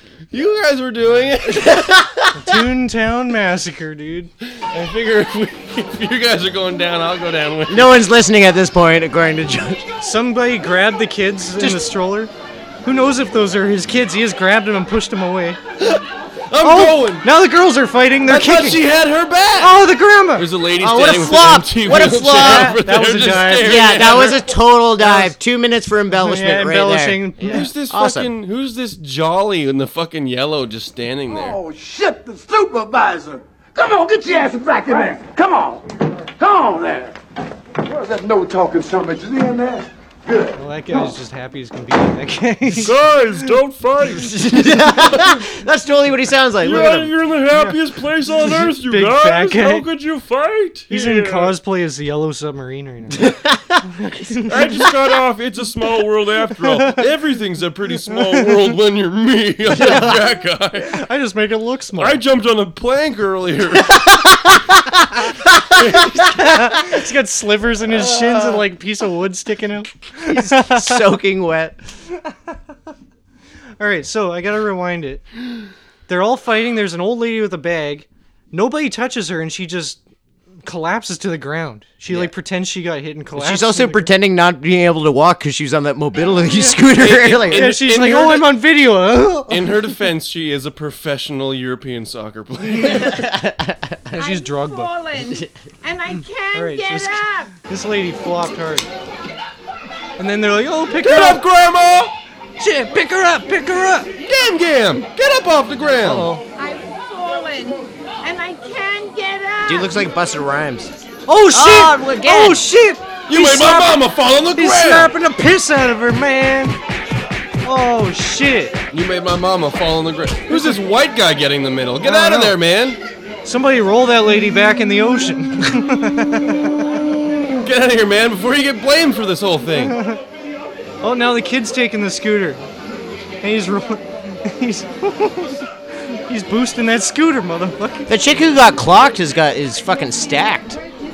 You guys were doing it. Toontown Massacre, dude. I figure if, we, if you guys are going down, I'll go down with you. no one's listening at this point, according to Judge. Somebody grabbed the kids in the stroller. Who knows if those are his kids? He just grabbed them and pushed them away. I'm Oh, going. now the girls are fighting. They're I thought kicking. she had her back. Oh, the grandma. There's a lady Oh, what a standing flop! with an empty What a wheelchair flop! over That was there a just dive. staring Yeah, at that her. was a total dive. Two minutes for embellishment Yeah, right embellishing. there. Who's this Awesome. fucking? Who's this jolly in the fucking yellow just standing there? Oh, shit, the supervisor. Come on, get your ass back in there. Come on. Come on there. Where's that no talking summit? Is he in there? Well, that guy was just happy as can be in that case. Guys, don't fight. That's totally what he sounds like. Look at him. in the happiest place on earth, you Big guys. fat guy. How could you fight? He's in cosplay as the Yellow Submarine right now. I just got off. It's a small world after all. Everything's a pretty small world when you're me. I'm that guy. I just make it look small. I jumped on a plank earlier. He's got slivers in his shins and like piece of wood sticking out. He's soaking wet. All right, so I gotta rewind it. They're all fighting. There's an old lady with a bag. Nobody touches her, and she just collapses to the ground. She like pretends she got hit and collapses. She's also to the- pretending not being able to walk because she was on that mobility scooter. earlier. yeah, she's like, oh, I'm on video. huh?" In her defense, she is a professional European soccer player. And she's drug booked. Fallen, and I can't All right, get she's- up. This lady flopped hard. And then they're like, oh, pick Get her up, up. Grandma! Shit, pick her up, pick her up. Gam Gam! Get up off the ground! Uh-oh. I've fallen, and I can't get up. Dude looks like Buster Rhymes. Oh shit! Oh, look at- oh shit! You He's made my slapping- mama fall on the He's ground. slapping the piss out of her, man. Oh shit! You made my mama fall on the ground. Who's this white guy getting in the middle? Get I out of don't there, man! Somebody roll that lady back in the ocean. Get out of here, man, before you get blamed for this whole thing. oh, now the kid's taking the scooter, and he's ro- he's he's boosting that scooter, motherfucker. The chick who got clocked has got is fucking stacked.